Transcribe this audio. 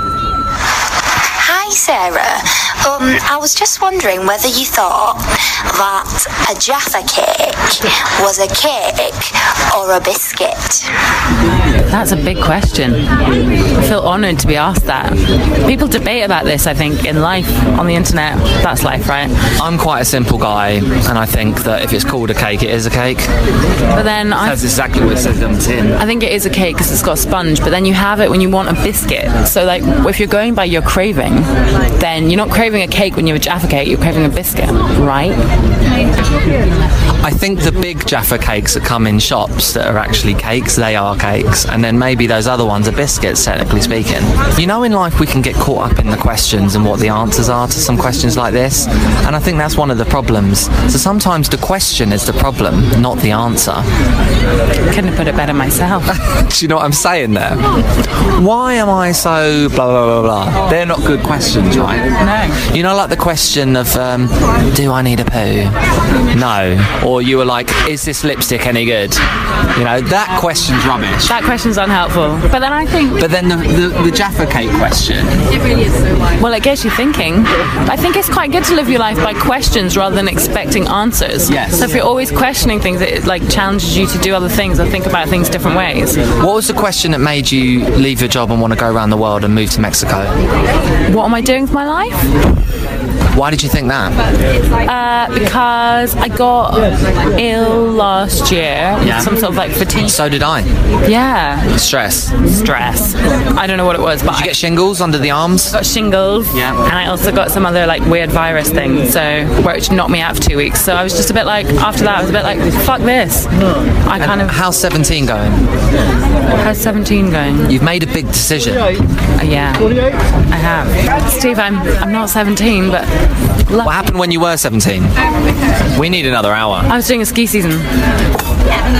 Hi Sarah, um, I was just wondering whether you thought that a jaffa cake was a cake or a biscuit. That's a big question. I feel honoured to be asked that. People debate about this, I think, in life, on the internet. That's life, right? I'm quite a simple guy, and I think that if it's called a cake, it is a cake. But then I. That's exactly what it says on the tin. I think it is a cake because it's got a sponge, but then you have it when you want a biscuit. So, like, if you're going by your craving, then you're not craving a cake when you have a Jaffa cake, you're craving a biscuit, right? I think the big Jaffa cakes that come in shops that are actually cakes, they are cakes, and then maybe those other ones are biscuits, technically speaking. You know, in life, we can get caught up in the questions and what the answers are to some questions like this, and I think that's one of the problems. So sometimes the question is the problem, not the answer. Couldn't have put it better myself. Do you know what I'm saying there? Why am I so blah blah blah blah? They're not good questions, right? No. You know, like the question of, um, do I need a poo? No. Or you were like, is this lipstick any good? You know, that question's rubbish. That question's unhelpful. But then I think. But then the, the, the Jaffa cake question. It really is so wide. Well, it gets you thinking. I think it's quite good to live your life by questions rather than expecting answers. Yes. So if you're always questioning things, it like challenges you to do other things or think about things different ways. What was the question that made you leave your job and want to go around the world and move to Mexico? What am I doing with my life? Why did you think that? Uh, because I got ill last year with Yeah. some sort of like fatigue. So did I. Yeah. Stress. Stress. I don't know what it was, but Did you get shingles under the arms? got shingles. Yeah. And I also got some other like weird virus thing, so which knocked me out for two weeks. So I was just a bit like after that I was a bit like, fuck this. I kind of How's seventeen going? How's seventeen going? You've made a big decision. Uh, yeah. I have. Steve, I'm I'm not seventeen but What happened when you were 17? We need another hour. I was doing a ski season.